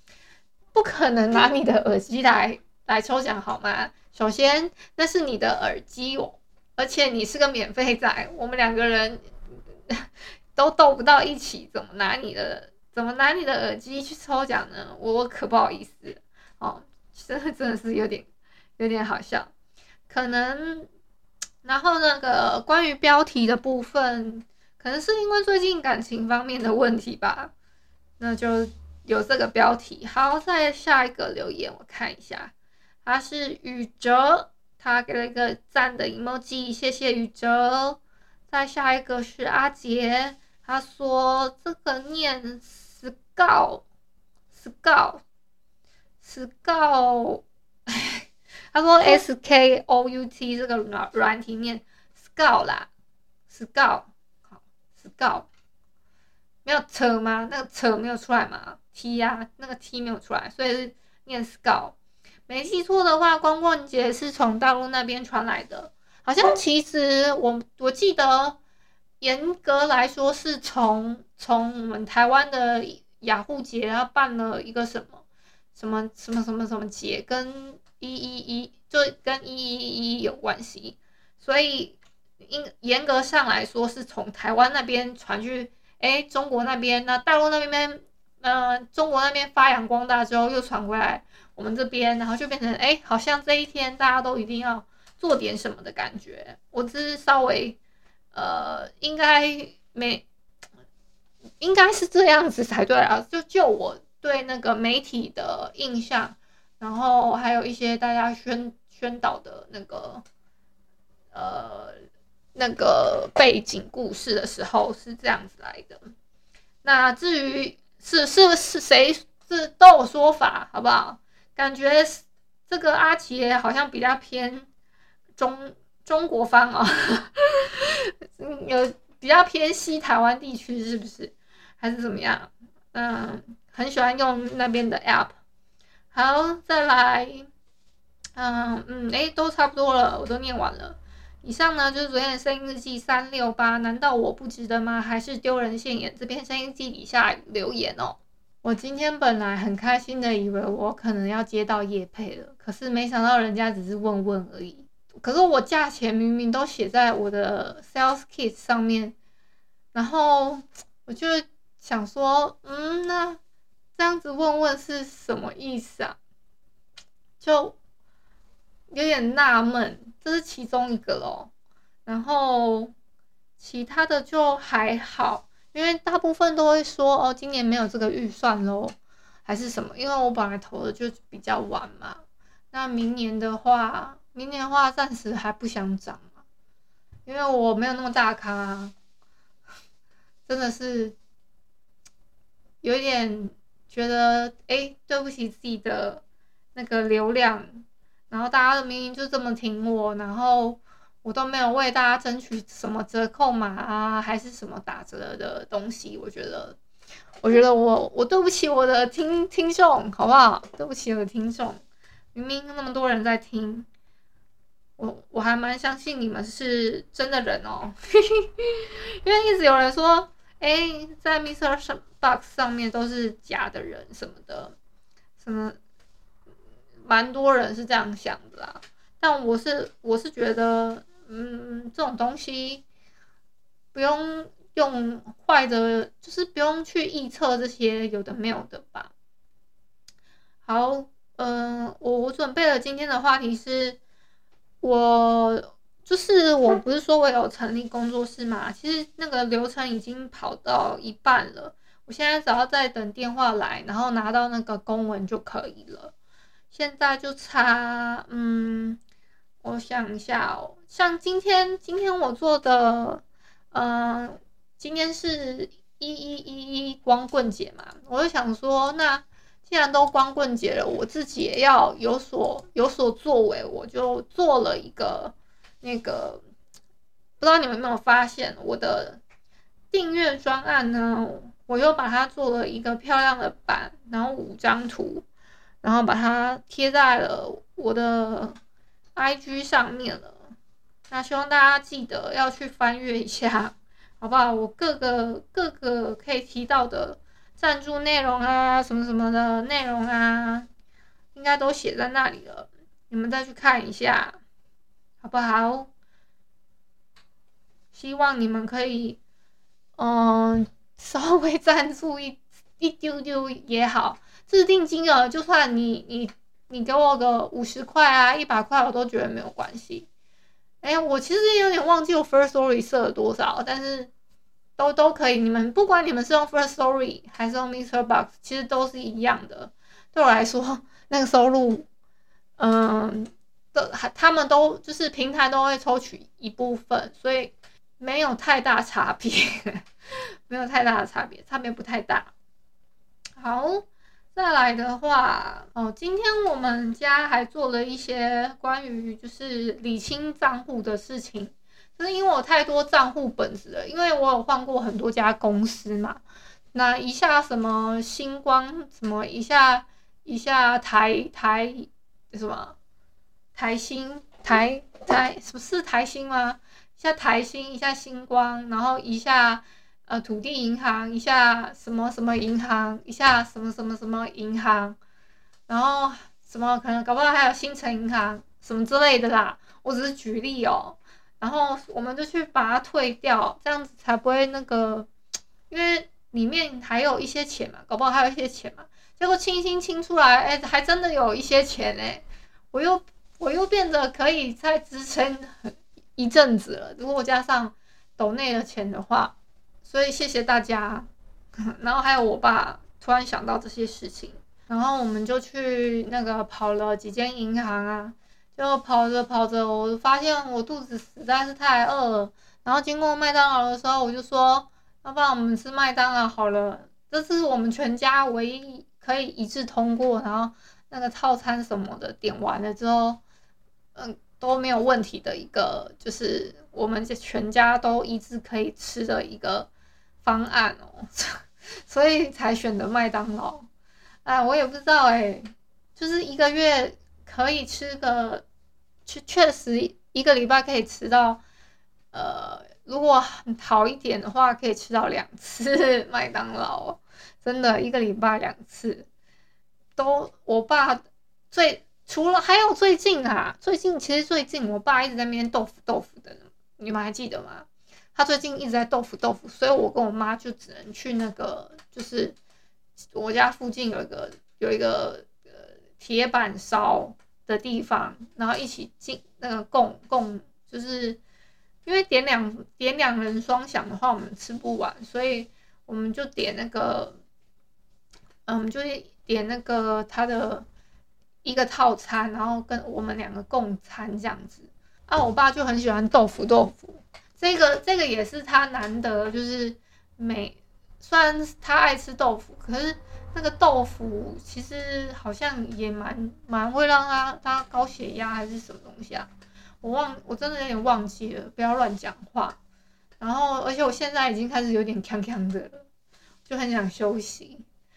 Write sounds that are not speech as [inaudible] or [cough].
不可能拿你的耳机来来抽奖好吗？首先那是你的耳机哦，而且你是个免费仔，我们两个人 [laughs] 都斗不到一起，怎么拿你的怎么拿你的耳机去抽奖呢？我可不好意思哦，真的真的是有点。有点好笑，可能，然后那个关于标题的部分，可能是因为最近感情方面的问题吧，那就有这个标题。好，再下一个留言，我看一下，他是宇哲，他给了一个赞的 emoji，谢谢宇哲。再下一个是阿杰，他说这个念 scout，scout，scout。他说 S K O U T 这个软软体念 Scout 啦，Scout 好 Scout 没有扯吗？那个扯没有出来吗？T 呀、啊，那个 T 没有出来，所以是念 Scout。没记错的话，光棍节是从大陆那边传来的。好像其实我我记得，严格来说是从从我们台湾的雅虎节，然后办了一个什么什么什么什么什么节跟。一一一就跟一一一有关系，所以应严格上来说是从台湾那边传去，哎，中国那边，那大陆那边呃，中国那边发扬光大之后，又传回来我们这边，然后就变成哎，好像这一天大家都一定要做点什么的感觉。我只是稍微呃，应该没，应该是这样子才对啊。就就我对那个媒体的印象，然后还有一些大家宣宣导的那个呃那个背景故事的时候是这样子来的。那至于。是是是谁是都有说法，好不好？感觉这个阿奇好像比较偏中中国方啊，[laughs] 有比较偏西台湾地区，是不是？还是怎么样？嗯，很喜欢用那边的 app。好，再来，嗯嗯，诶，都差不多了，我都念完了。以上呢就是昨天的声音日记三六八，难道我不值得吗？还是丢人现眼？这篇声音日记底下留言哦。我今天本来很开心的，以为我可能要接到业配了，可是没想到人家只是问问而已。可是我价钱明明都写在我的 sales kit 上面，然后我就想说，嗯，那这样子问问是什么意思啊？就有点纳闷。这是其中一个咯，然后其他的就还好，因为大部分都会说哦，今年没有这个预算咯，还是什么？因为我本来投的就比较晚嘛。那明年的话，明年的话暂时还不想涨，因为我没有那么大咖，真的是有点觉得哎，对不起自己的那个流量。然后大家的明明就这么挺我，然后我都没有为大家争取什么折扣码啊，还是什么打折的东西。我觉得，我觉得我我对不起我的听听众，好不好？对不起我的听众，明明那么多人在听，我我还蛮相信你们是真的人哦，[laughs] 因为一直有人说，哎，在 mr 什 Box 上面都是假的人什么的，什么。蛮多人是这样想的啦，但我是我是觉得，嗯，这种东西不用用坏的，就是不用去预测这些有的没有的吧。好，嗯、我我准备了今天的话题是，我就是我不是说我有成立工作室嘛，其实那个流程已经跑到一半了，我现在只要再等电话来，然后拿到那个公文就可以了。现在就差，嗯，我想一下哦，像今天，今天我做的，嗯、今天是一一一一光棍节嘛，我就想说，那既然都光棍节了，我自己也要有所有所作为，我就做了一个那个，不知道你们有没有发现，我的订阅专案呢，我又把它做了一个漂亮的版，然后五张图。然后把它贴在了我的 IG 上面了，那希望大家记得要去翻阅一下，好不好？我各个各个可以提到的赞助内容啊，什么什么的内容啊，应该都写在那里了，你们再去看一下，好不好？希望你们可以，嗯，稍微赞助一一丢丢也好。制定金额，就算你你你给我个五十块啊，一百块，我都觉得没有关系。哎，我其实有点忘记我 First Story 设了多少，但是都都可以。你们不管你们是用 First Story 还是用 Mr. Box，其实都是一样的。对我来说，[laughs] 那个收入，嗯，都还他们都就是平台都会抽取一部分，所以没有太大差别，没有太大的差别，差别不太大。好。再来的话，哦，今天我们家还做了一些关于就是理清账户的事情，就是因为我太多账户本子了，因为我有换过很多家公司嘛，那一下什么星光，什么一下一下台台什么台新台台什么是台新吗？一下台新，一下星光，然后一下。呃，土地银行一下什么什么银行一下什么什么什么银行，然后什么可能搞不好还有新城银行什么之类的啦，我只是举例哦。然后我们就去把它退掉，这样子才不会那个，因为里面还有一些钱嘛，搞不好还有一些钱嘛。结果清清清出来，哎，还真的有一些钱哎，我又我又变得可以再支撑一阵子了。如果加上抖内的钱的话，所以谢谢大家。[laughs] 然后还有我爸突然想到这些事情，然后我们就去那个跑了几间银行啊，就跑着跑着，我发现我肚子实在是太饿了。然后经过麦当劳的时候，我就说，要不然我们吃麦当劳好了，这是我们全家唯一。可以一致通过，然后那个套餐什么的点完了之后，嗯，都没有问题的一个，就是我们这全家都一致可以吃的一个方案哦，[laughs] 所以才选的麦当劳。哎，我也不知道哎，就是一个月可以吃个，确确实一个礼拜可以吃到，呃，如果好一点的话，可以吃到两次 [laughs] 麦当劳。真的一个礼拜两次，都我爸最除了还有最近啊，最近其实最近我爸一直在那边豆腐豆腐的，你们还记得吗？他最近一直在豆腐豆腐，所以我跟我妈就只能去那个，就是我家附近有一个有一个呃铁板烧的地方，然后一起进那个共共，就是因为点两点两人双享的话，我们吃不完，所以我们就点那个。嗯，就是点那个他的一个套餐，然后跟我们两个共餐这样子。啊，我爸就很喜欢豆腐豆腐，这个这个也是他难得，就是每虽然他爱吃豆腐，可是那个豆腐其实好像也蛮蛮会让他他高血压还是什么东西啊？我忘，我真的有点忘记了，不要乱讲话。然后，而且我现在已经开始有点呛呛的了，就很想休息。